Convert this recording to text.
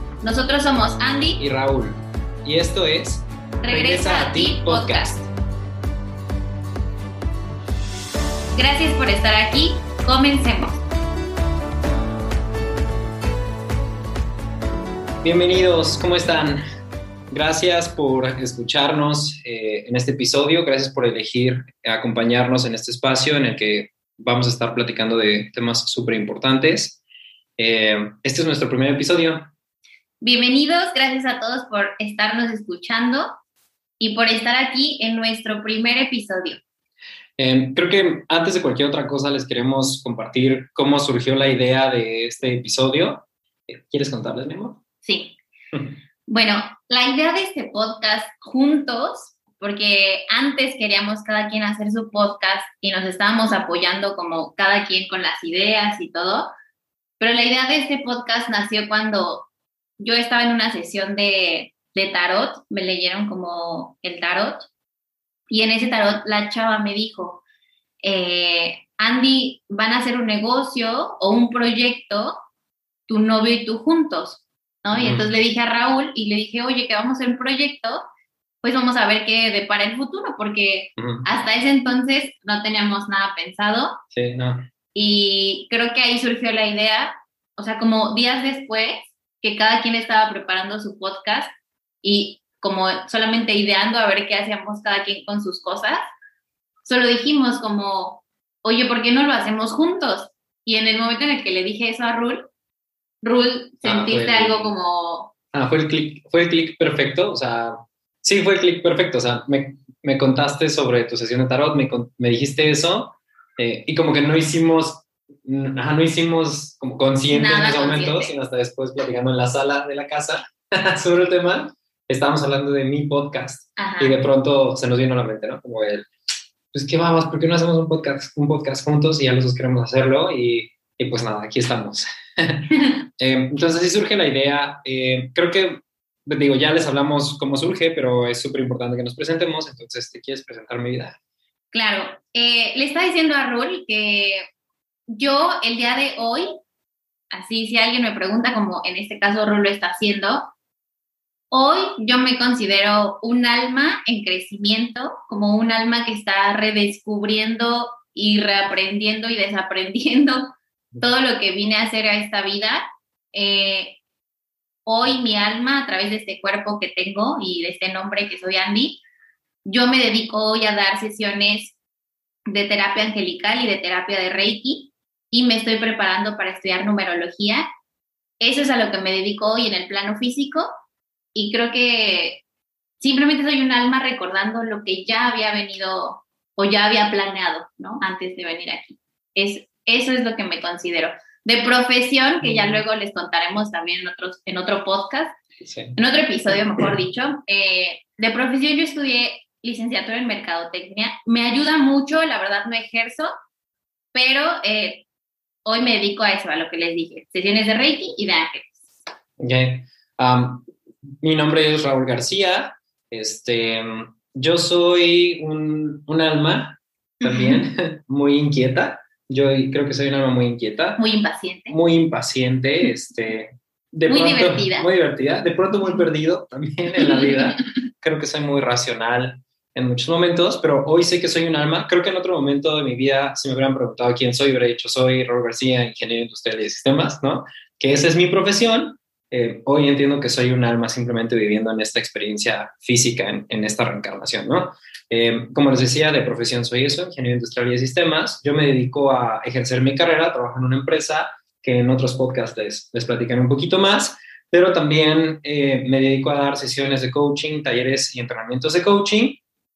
Nosotros somos Andy y Raúl. Y esto es Regresa, a ti podcast. Gracias por estar aquí. Comencemos. Bienvenidos, ¿cómo están? Gracias por escucharnos eh, en este episodio, gracias por elegir acompañarnos en este espacio en el que vamos a estar platicando de temas súper importantes. Eh, este es nuestro primer episodio. Bienvenidos, gracias a todos por estarnos escuchando y por estar aquí en nuestro primer episodio. Eh, creo que antes de cualquier otra cosa les queremos compartir cómo surgió la idea de este episodio. ¿Quieres contarles, mi amor? Sí. Bueno, la idea de este podcast juntos, porque antes queríamos cada quien hacer su podcast y nos estábamos apoyando como cada quien con las ideas y todo, pero la idea de este podcast nació cuando yo estaba en una sesión de, de tarot, me leyeron como el tarot, y en ese tarot la chava me dijo, eh, Andy, van a hacer un negocio o un proyecto, tu novio y tú juntos. ¿no? Y entonces le dije a Raúl y le dije, oye, que vamos a hacer un proyecto, pues vamos a ver qué depara el futuro, porque hasta ese entonces no teníamos nada pensado. Sí, no. Y creo que ahí surgió la idea, o sea, como días después, que cada quien estaba preparando su podcast y como solamente ideando a ver qué hacíamos cada quien con sus cosas, solo dijimos como, oye, ¿por qué no lo hacemos juntos? Y en el momento en el que le dije eso a Raúl, Rul, ah, ¿sentiste algo como...? Ah, fue el clic, fue el clic perfecto, o sea, sí fue el clic perfecto, o sea, me, me, contaste sobre tu sesión de tarot, me, me dijiste eso, eh, y como que no hicimos, no hicimos como consciente en ese momento, sino hasta después platicando en la sala de la casa sobre el tema, estábamos hablando de mi podcast, y de pronto se nos vino a la mente, ¿no? Como el, pues, ¿qué vamos? ¿Por qué no hacemos un podcast, un podcast juntos y ya los dos queremos hacerlo? Y, y pues nada, aquí estamos. Eh, entonces así surge la idea. Eh, creo que, digo, ya les hablamos cómo surge, pero es súper importante que nos presentemos. Entonces, ¿te quieres presentar mi vida? Claro. Eh, le está diciendo a Rul que yo el día de hoy, así si alguien me pregunta, como en este caso Rul lo está haciendo, hoy yo me considero un alma en crecimiento, como un alma que está redescubriendo y reaprendiendo y desaprendiendo todo lo que vine a hacer a esta vida. Eh, hoy mi alma, a través de este cuerpo que tengo y de este nombre que soy Andy, yo me dedico hoy a dar sesiones de terapia angelical y de terapia de Reiki y me estoy preparando para estudiar numerología. Eso es a lo que me dedico hoy en el plano físico y creo que simplemente soy un alma recordando lo que ya había venido o ya había planeado, ¿no? Antes de venir aquí. Es eso es lo que me considero. De profesión, que ya luego les contaremos también en, otros, en otro podcast, en otro episodio, mejor dicho. Eh, de profesión yo estudié licenciatura en mercadotecnia. Me ayuda mucho, la verdad no ejerzo, pero eh, hoy me dedico a eso, a lo que les dije, sesiones de Reiki y de ángeles. mi nombre es Raúl García. Este, yo soy un, un alma también muy inquieta. Yo creo que soy una alma muy inquieta. Muy impaciente. Muy impaciente, este... De muy divertida. Muy divertida. De pronto muy perdido también en la vida. creo que soy muy racional en muchos momentos, pero hoy sé que soy un alma. Creo que en otro momento de mi vida, si me hubieran preguntado quién soy, hubiera dicho soy Robert García, ingeniero industrial y sistemas, ¿no? Que esa es mi profesión. Eh, hoy entiendo que soy un alma simplemente viviendo en esta experiencia física, en, en esta reencarnación, ¿no? Eh, como les decía, de profesión soy eso, ingeniero industrial y sistemas. Yo me dedico a ejercer mi carrera, trabajo en una empresa que en otros podcasts les, les platican un poquito más, pero también eh, me dedico a dar sesiones de coaching, talleres y entrenamientos de coaching.